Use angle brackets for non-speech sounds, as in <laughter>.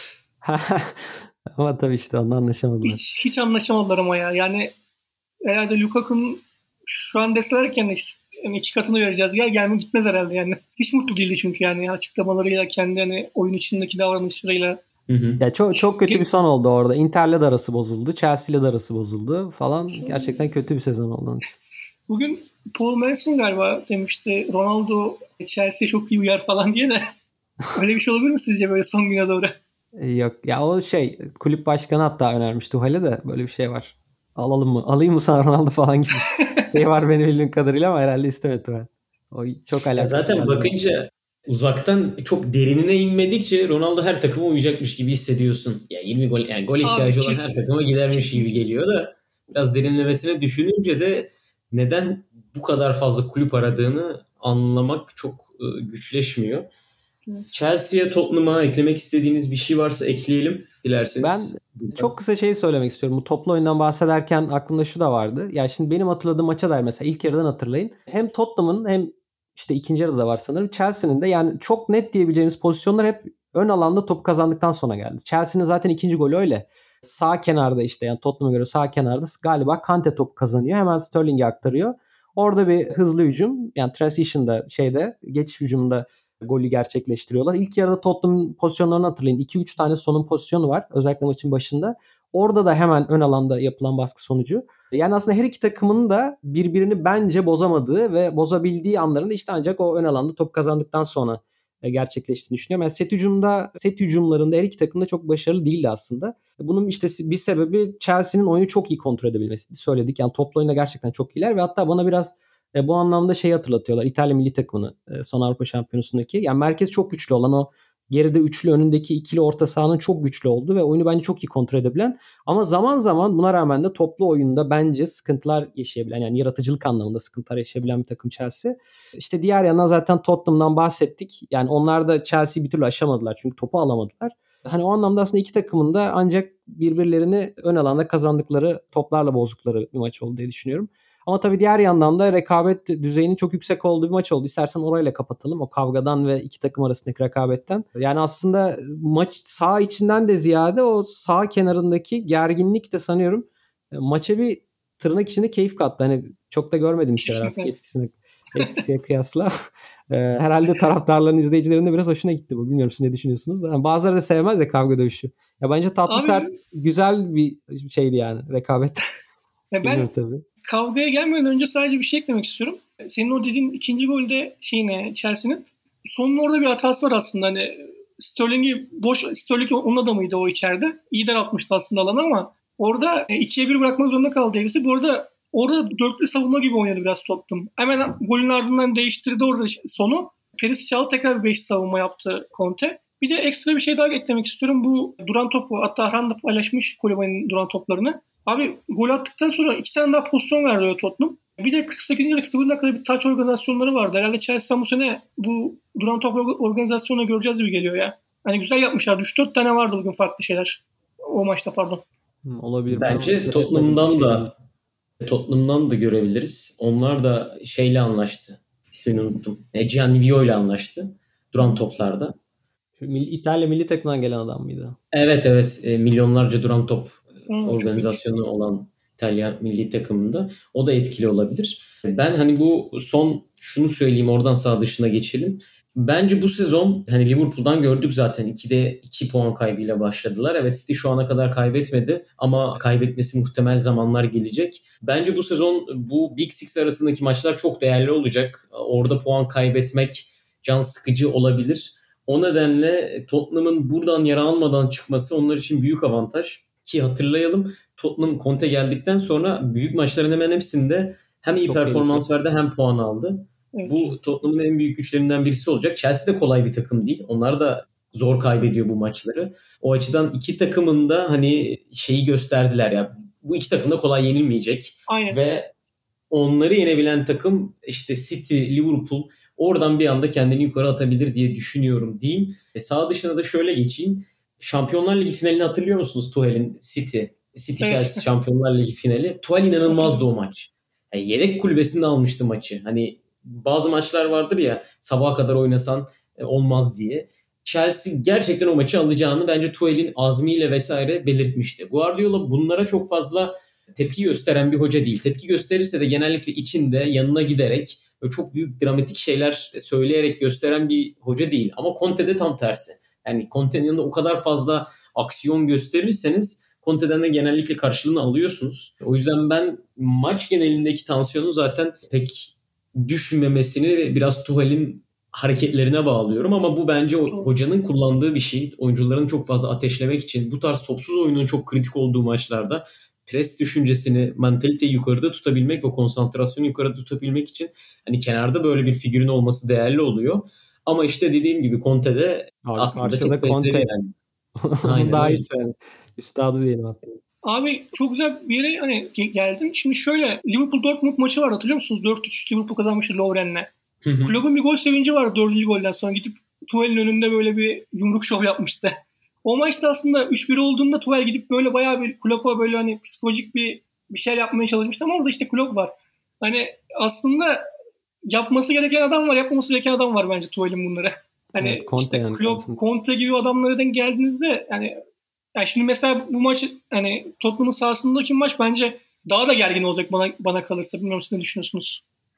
<laughs> <laughs> ama tabii işte ondan anlaşamadılar. Hiç, hiç anlaşamadılar ama ya. Yani herhalde Lukaku'nun şu an deselerken işte yani iki katını vereceğiz. Gel gelme gitmez herhalde yani. Hiç mutlu değildi çünkü yani açıklamalarıyla kendi hani oyun içindeki davranışlarıyla Hı hı. Ya çok çok kötü bir son oldu orada. Inter'le de arası bozuldu, Chelsea'yle de arası bozuldu falan. Gerçekten kötü bir sezon oldu. Bugün Paul Manson galiba demişti Ronaldo Chelsea çok iyi uyar falan diye de <laughs> öyle bir şey olabilir mi sizce böyle son güne doğru? E, yok ya o şey kulüp başkanı hatta önermiş Tuhal'e de böyle bir şey var. Alalım mı? Alayım mı sana Ronaldo falan gibi. <laughs> şey var benim bildiğim kadarıyla ama herhalde istemedi Tuhal. O çok alakası. Zaten bakınca uzaktan çok derinine inmedikçe Ronaldo her takıma uyacakmış gibi hissediyorsun. Ya 20 gol yani gol ihtiyacı Abi, olan her takıma gidermiş gibi geliyor da biraz derinlemesine düşününce de neden bu kadar fazla kulüp aradığını anlamak çok e, güçleşmiyor. Evet. Chelsea'ye Tottenham'a eklemek istediğiniz bir şey varsa ekleyelim dilerseniz. Ben çok kısa şey söylemek istiyorum. Bu toplu oyundan bahsederken aklımda şu da vardı. Ya şimdi benim hatırladığım maça dair mesela ilk yarıdan hatırlayın. Hem Tottenham'ın hem işte ikinci yarıda da var sanırım. Chelsea'nin de yani çok net diyebileceğimiz pozisyonlar hep ön alanda top kazandıktan sonra geldi. Chelsea'nin zaten ikinci golü öyle. Sağ kenarda işte yani Tottenham'a göre sağ kenarda galiba Kante top kazanıyor. Hemen Sterling'e aktarıyor. Orada bir hızlı hücum yani transition'da şeyde geçiş hücumunda golü gerçekleştiriyorlar. İlk yarıda Tottenham pozisyonlarını hatırlayın. 2-3 tane sonun pozisyonu var özellikle maçın başında. Orada da hemen ön alanda yapılan baskı sonucu. Yani aslında her iki takımın da birbirini bence bozamadığı ve bozabildiği anlarında işte ancak o ön alanda top kazandıktan sonra gerçekleştiğini düşünüyorum. Yani set hücumda, set hücumlarında her iki takım da çok başarılı değildi aslında. Bunun işte bir sebebi Chelsea'nin oyunu çok iyi kontrol edebilmesi. Söyledik yani toplu oyunda gerçekten çok iyiler ve hatta bana biraz e, bu anlamda şey hatırlatıyorlar. İtalya milli takımını e, son Avrupa Şampiyonası'ndaki. Yani merkez çok güçlü olan o geride üçlü önündeki ikili orta sahanın çok güçlü oldu ve oyunu bence çok iyi kontrol edebilen ama zaman zaman buna rağmen de toplu oyunda bence sıkıntılar yaşayabilen yani yaratıcılık anlamında sıkıntılar yaşayabilen bir takım Chelsea. İşte diğer yandan zaten Tottenham'dan bahsettik. Yani onlar da Chelsea'yi bir türlü aşamadılar çünkü topu alamadılar. Hani o anlamda aslında iki takımın da ancak birbirlerini ön alanda kazandıkları toplarla bozdukları bir maç oldu diye düşünüyorum. Ama tabii diğer yandan da rekabet düzeyinin çok yüksek olduğu bir maç oldu. İstersen orayla kapatalım. O kavgadan ve iki takım arasındaki rekabetten. Yani aslında maç sağ içinden de ziyade o sağ kenarındaki gerginlik de sanıyorum e, maça bir tırnak içinde keyif kattı. Hani çok da görmedim şeyler artık eskisine eskisiye kıyasla. Ee, <laughs> herhalde taraftarların izleyicilerinin de biraz hoşuna gitti bu. Bilmiyorum siz ne düşünüyorsunuz da. Yani bazıları da sevmez ya kavga dövüşü. Ya bence tatlı Abi, sert güzel bir şeydi yani rekabet. Ya ben tabii. Kavgaya gelmeden önce sadece bir şey eklemek istiyorum. Senin o dediğin ikinci golde şeyine Chelsea'nin sonun orada bir hatası var aslında. Hani Sterling'i boş Sterling onun adamıydı o içeride. İyi daraltmıştı aslında alanı ama orada e, ikiye bir bırakmak zorunda kaldı Davis'i. Bu arada orada dörtlü savunma gibi oynadı biraz Tottenham. Hemen golün ardından değiştirdi orada sonu. Peris Çal tekrar bir beş savunma yaptı Conte. Bir de ekstra bir şey daha eklemek istiyorum. Bu duran topu hatta Hrant da paylaşmış Kolibali'nin duran toplarını. Abi gol attıktan sonra iki tane daha pozisyon verdi Tottenham. Bir de 48. dakikada dakikada bir taç organizasyonları vardı. Herhalde Chelsea bu sene bu duran top organizasyonu göreceğiz gibi geliyor ya. Hani güzel yapmışlar. 3-4 tane vardı bugün farklı şeyler. O maçta pardon. olabilir. Bence Tottenham'dan da Tottenham'dan da görebiliriz. Onlar da şeyle anlaştı. İsmini unuttum. E, Gianni ile anlaştı. Duran toplarda. İtalya milli takımından gelen adam mıydı? Evet evet. E, milyonlarca duran top hmm, organizasyonu olan İtalya milli takımında. O da etkili olabilir. Ben hani bu son şunu söyleyeyim oradan sağ dışına geçelim. Bence bu sezon hani Liverpool'dan gördük zaten 2'de 2 puan kaybıyla başladılar. Evet City şu ana kadar kaybetmedi ama kaybetmesi muhtemel zamanlar gelecek. Bence bu sezon bu Big Six arasındaki maçlar çok değerli olacak. Orada puan kaybetmek can sıkıcı olabilir. O nedenle Tottenham'ın buradan yara almadan çıkması onlar için büyük avantaj. Ki hatırlayalım Tottenham Conte geldikten sonra büyük maçların hemen hepsinde hem iyi Çok performans verdi hem puan aldı. Evet. Bu Tottenham'ın en büyük güçlerinden birisi olacak. Chelsea de kolay bir takım değil. Onlar da zor kaybediyor bu maçları. O açıdan iki takımın da hani şeyi gösterdiler ya. Bu iki takım da kolay yenilmeyecek. Aynen. Ve onları yenebilen takım işte City, Liverpool oradan bir anda kendini yukarı atabilir diye düşünüyorum diyeyim. E sağ dışına da şöyle geçeyim. Şampiyonlar Ligi finalini hatırlıyor musunuz Tuhel'in City? City Chelsea Şampiyonlar Ligi finali. Tuhal inanılmazdı o maç. Yani yedek kulübesinde almıştı maçı. Hani bazı maçlar vardır ya sabaha kadar oynasan e, olmaz diye. Chelsea gerçekten o maçı alacağını bence Tuhel'in azmiyle vesaire belirtmişti. Guardiola bunlara çok fazla tepki gösteren bir hoca değil. Tepki gösterirse de genellikle içinde yanına giderek çok büyük dramatik şeyler söyleyerek gösteren bir hoca değil. Ama Conte de tam tersi. Yani Conte'nin yanında o kadar fazla aksiyon gösterirseniz Conte'den de genellikle karşılığını alıyorsunuz. O yüzden ben maç genelindeki tansiyonu zaten pek düşmemesini biraz Tuhal'in hareketlerine bağlıyorum ama bu bence hocanın kullandığı bir şey. Oyuncuların çok fazla ateşlemek için bu tarz topsuz oyunun çok kritik olduğu maçlarda pres düşüncesini, mentaliteyi yukarıda tutabilmek ve konsantrasyonu yukarıda tutabilmek için hani kenarda böyle bir figürün olması değerli oluyor. Ama işte dediğim gibi Conte'de aslında çok benzeri yani. <laughs> Aynen, daha iyi Üstadı diyelim hatta. Abi çok güzel bir yere hani geldim. Şimdi şöyle Liverpool Dortmund maçı var hatırlıyor musunuz? 4-3 Liverpool kazanmıştı Lovren'le. Kulübün bir gol sevinci vardı dördüncü golden sonra gidip Tuval'in önünde böyle bir yumruk şov yapmıştı. O maçta aslında 3-1 olduğunda Tuval gidip böyle bayağı bir Klopp'a böyle hani psikolojik bir bir şey yapmaya çalışmıştı ama orada işte Klopp var. Hani aslında yapması gereken adam var, yapmaması gereken adam var bence Tuval'in bunları. Hani evet, Conte işte yani Klopp, Conte gibi adamlara denk geldiğinizde yani yani şimdi mesela bu maç hani Tottenham'ın sahasındaki maç bence daha da gergin olacak bana bana kalırsa. Bilmiyorum siz ne düşünüyorsunuz?